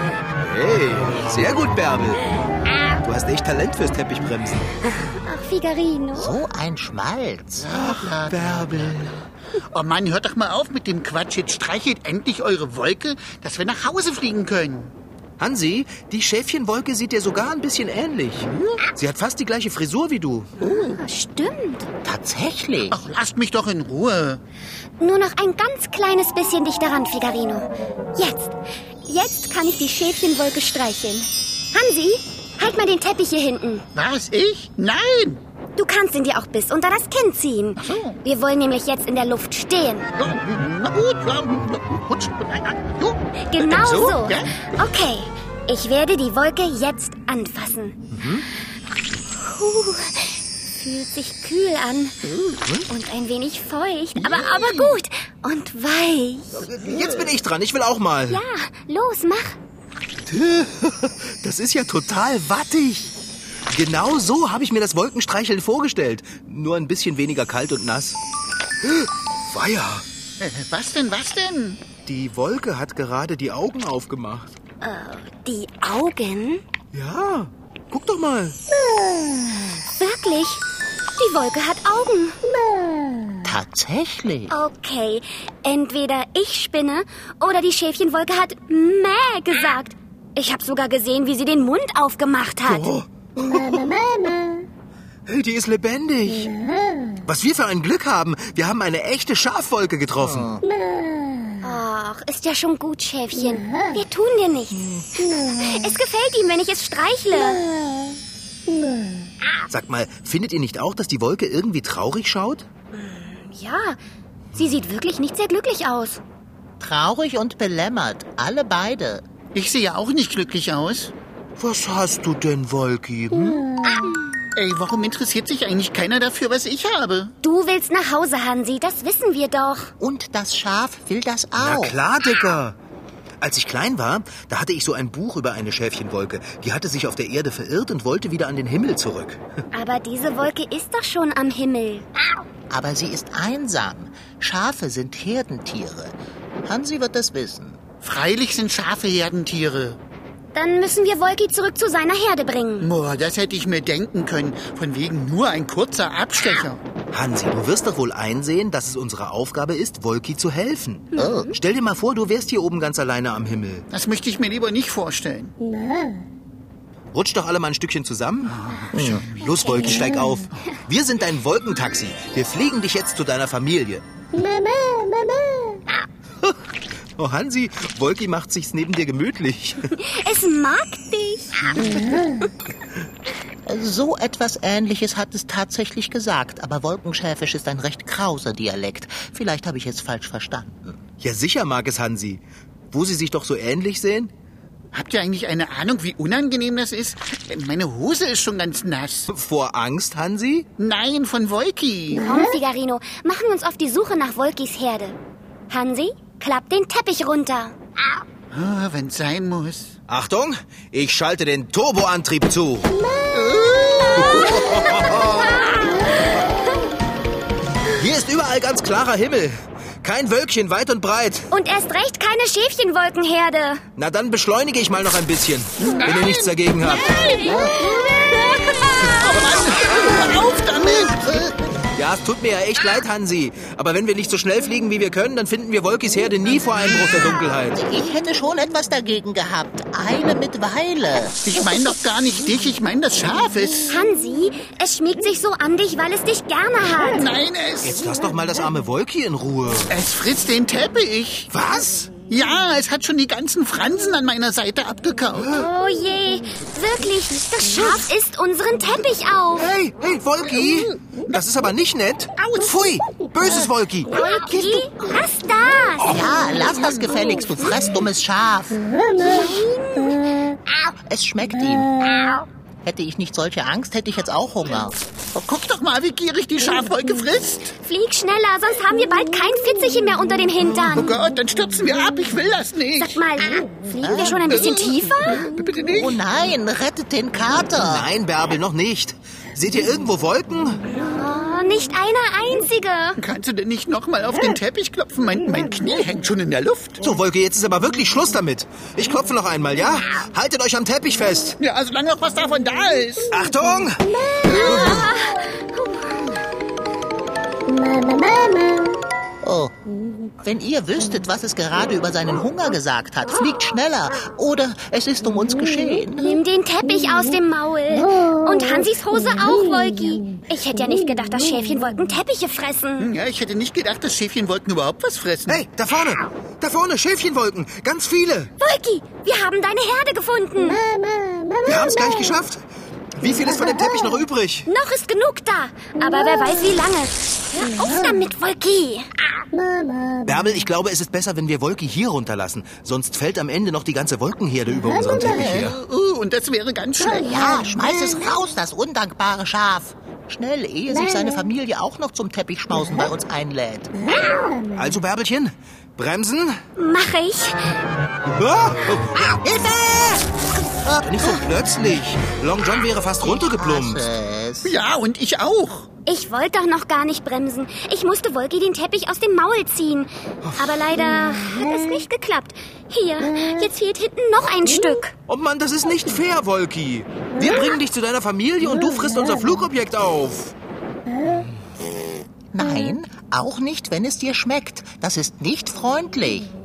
Hey, sehr gut, Bärbel. Du hast echt Talent fürs Teppichbremsen. Ach, Figarino. So ein Schmalz. Bärbel. Oh Mann, hört doch mal auf mit dem Quatsch. Jetzt streichelt endlich eure Wolke, dass wir nach Hause fliegen können. Hansi, die Schäfchenwolke sieht dir sogar ein bisschen ähnlich. Sie hat fast die gleiche Frisur wie du. Ah, Stimmt. Tatsächlich. Ach, lasst mich doch in Ruhe. Nur noch ein ganz kleines bisschen dichter ran, Figarino. Jetzt. Jetzt kann ich die Schäfchenwolke streicheln. Hansi, halt mal den Teppich hier hinten. Was, ich? Nein. Du kannst ihn dir auch bis unter das Kinn ziehen. so. Wir wollen nämlich jetzt in der Luft stehen. Na gut, ähm, rutsch. Nein, nein, so. Genau So, so. ja. Okay, ich werde die Wolke jetzt anfassen. Puh, fühlt sich kühl an und ein wenig feucht, aber, aber gut und weich. Jetzt bin ich dran, ich will auch mal. Ja, los, mach. Das ist ja total wattig. Genau so habe ich mir das Wolkenstreicheln vorgestellt. Nur ein bisschen weniger kalt und nass. Weia, Äh, Was denn, was denn? die Wolke hat gerade die Augen aufgemacht. Die Augen? Ja, guck doch mal. Wirklich? Die Wolke hat Augen. Tatsächlich. Okay, entweder ich spinne oder die Schäfchenwolke hat Mäh gesagt. Ich habe sogar gesehen, wie sie den Mund aufgemacht hat. Oh. Hey, die ist lebendig. Was wir für ein Glück haben. Wir haben eine echte Schafwolke Ah. getroffen. Ach, ist ja schon gut, Schäfchen. Wir tun dir nichts. Es gefällt ihm, wenn ich es streichle. Sagt mal, findet ihr nicht auch, dass die Wolke irgendwie traurig schaut? Ja, sie sieht wirklich nicht sehr glücklich aus. Traurig und belämmert, alle beide. Ich sehe auch nicht glücklich aus. Was hast du denn, hm? Wollkieben? Ey, warum interessiert sich eigentlich keiner dafür, was ich habe? Du willst nach Hause, Hansi, das wissen wir doch. Und das Schaf will das Na auch. klar, Dicker. Als ich klein war, da hatte ich so ein Buch über eine Schäfchenwolke. Die hatte sich auf der Erde verirrt und wollte wieder an den Himmel zurück. Aber diese Wolke ist doch schon am Himmel. Aber sie ist einsam. Schafe sind Herdentiere. Hansi wird das wissen. Freilich sind Schafe Herdentiere. Dann müssen wir Wolki zurück zu seiner Herde bringen. Boah, das hätte ich mir denken können. Von wegen nur ein kurzer Abstecher. Hansi, du wirst doch wohl einsehen, dass es unsere Aufgabe ist, Wolki zu helfen. Stell dir mal vor, du wärst hier oben ganz alleine am Himmel. Das möchte ich mir lieber nicht vorstellen. Rutsch doch alle mal ein Stückchen zusammen. Los, Wolki, steig auf. Wir sind dein Wolkentaxi. Wir fliegen dich jetzt zu deiner Familie. Oh, Hansi, Wolki macht sich's neben dir gemütlich. Es mag dich. So etwas Ähnliches hat es tatsächlich gesagt, aber Wolkenschäfisch ist ein recht krauser Dialekt. Vielleicht habe ich es falsch verstanden. Ja, sicher mag es Hansi. Wo sie sich doch so ähnlich sehen? Habt ihr eigentlich eine Ahnung, wie unangenehm das ist? Meine Hose ist schon ganz nass. Vor Angst, Hansi? Nein, von Wolki. Komm, Figarino, machen uns auf die Suche nach Wolkis Herde. Hansi, klapp den Teppich runter. Ah, wenn's sein muss. Achtung, ich schalte den Turboantrieb zu. Hier ist überall ganz klarer Himmel. Kein Wölkchen weit und breit. Und erst recht keine Schäfchenwolkenherde. Na dann beschleunige ich mal noch ein bisschen, wenn ihr nichts dagegen habt. Auf damit! Ja, es tut mir ja echt leid, Hansi. Aber wenn wir nicht so schnell fliegen, wie wir können, dann finden wir Wolkis Herde nie vor Einbruch der Dunkelheit. Ich hätte schon etwas dagegen gehabt. Eine mit Weile. Ich meine doch gar nicht dich, ich meine das Schaf. Es, Hansi, es schmiegt sich so an dich, weil es dich gerne hat. nein, es, Jetzt lass doch mal das arme Wolki in Ruhe. es frisst den Teppich. Was? Ja, es hat schon die ganzen Fransen an meiner Seite abgekaut. Oh je, wirklich, das Schaf isst unseren Teppich auf. Hey, hey, Wolki! Das ist aber nicht nett. Pfui, böses Wolki. Wolki, lass das. Ja, lass das gefälligst, du fress dummes Schaf. Es schmeckt ihm. Hätte ich nicht solche Angst, hätte ich jetzt auch Hunger. Oh, guck doch mal, wie gierig die Schafwolke frisst. Flieg schneller, sonst haben wir bald kein Fitzelchen mehr unter dem Oh Hintern. Gott, dann stürzen wir ab, ich will das Sag nicht. mal, fliegen wir schon ein bisschen tiefer? Bitte Oh nicht. nein, rettet den Kater. Nein, Bärbel, noch nicht. Seht ihr irgendwo Wolken? Oh, nicht eine einzige. Kannst du denn nicht nochmal auf den Teppich klopfen? Mein, mein Knie hängt schon in der Luft. So, Wolke, jetzt ist aber wirklich Schluss damit. Ich klopfe noch einmal, ja? Haltet euch am Teppich fest. Ja, solange noch was davon da ist. Achtung! Oh. Wenn ihr wüsstet, was es gerade über seinen Hunger gesagt hat, fliegt schneller. Oder es ist um uns geschehen. Nimm den Teppich aus dem Maul. Und Hansis Hose auch, Wolki. Ich hätte ja nicht gedacht, dass Schäfchenwolken Teppiche fressen. Ja, ich hätte nicht gedacht, dass Schäfchen wollten überhaupt was fressen. Hey, da vorne! Da vorne, Schäfchenwolken! Ganz viele! Wolki, wir haben deine Herde gefunden. Wir haben es gleich geschafft. Wie viel ist von dem Teppich noch übrig? Noch ist genug da. Aber wer weiß, wie lange. Hör auf damit, Wolki. Bärbel, ich glaube, es ist besser, wenn wir Wolki hier runterlassen. Sonst fällt am Ende noch die ganze Wolkenherde über unseren Teppich her. Uh, und das wäre ganz schlecht. Ja, schmeiß es raus, das undankbare Schaf. Schnell, ehe sich seine Familie auch noch zum Teppichschmausen bei uns einlädt. Also, Bärbelchen, bremsen. Mach ich. Ah! Hilfe! Nicht so plötzlich. Long John wäre fast runtergeplumpt. Es. Ja, und ich auch. Ich wollte doch noch gar nicht bremsen. Ich musste Wolki den Teppich aus dem Maul ziehen. Aber leider hat es nicht geklappt. Hier, jetzt fehlt hinten noch ein Stück. Oh Mann, das ist nicht fair, Wolki. Wir bringen dich zu deiner Familie und du frisst unser Flugobjekt auf. Nein, auch nicht, wenn es dir schmeckt. Das ist nicht freundlich.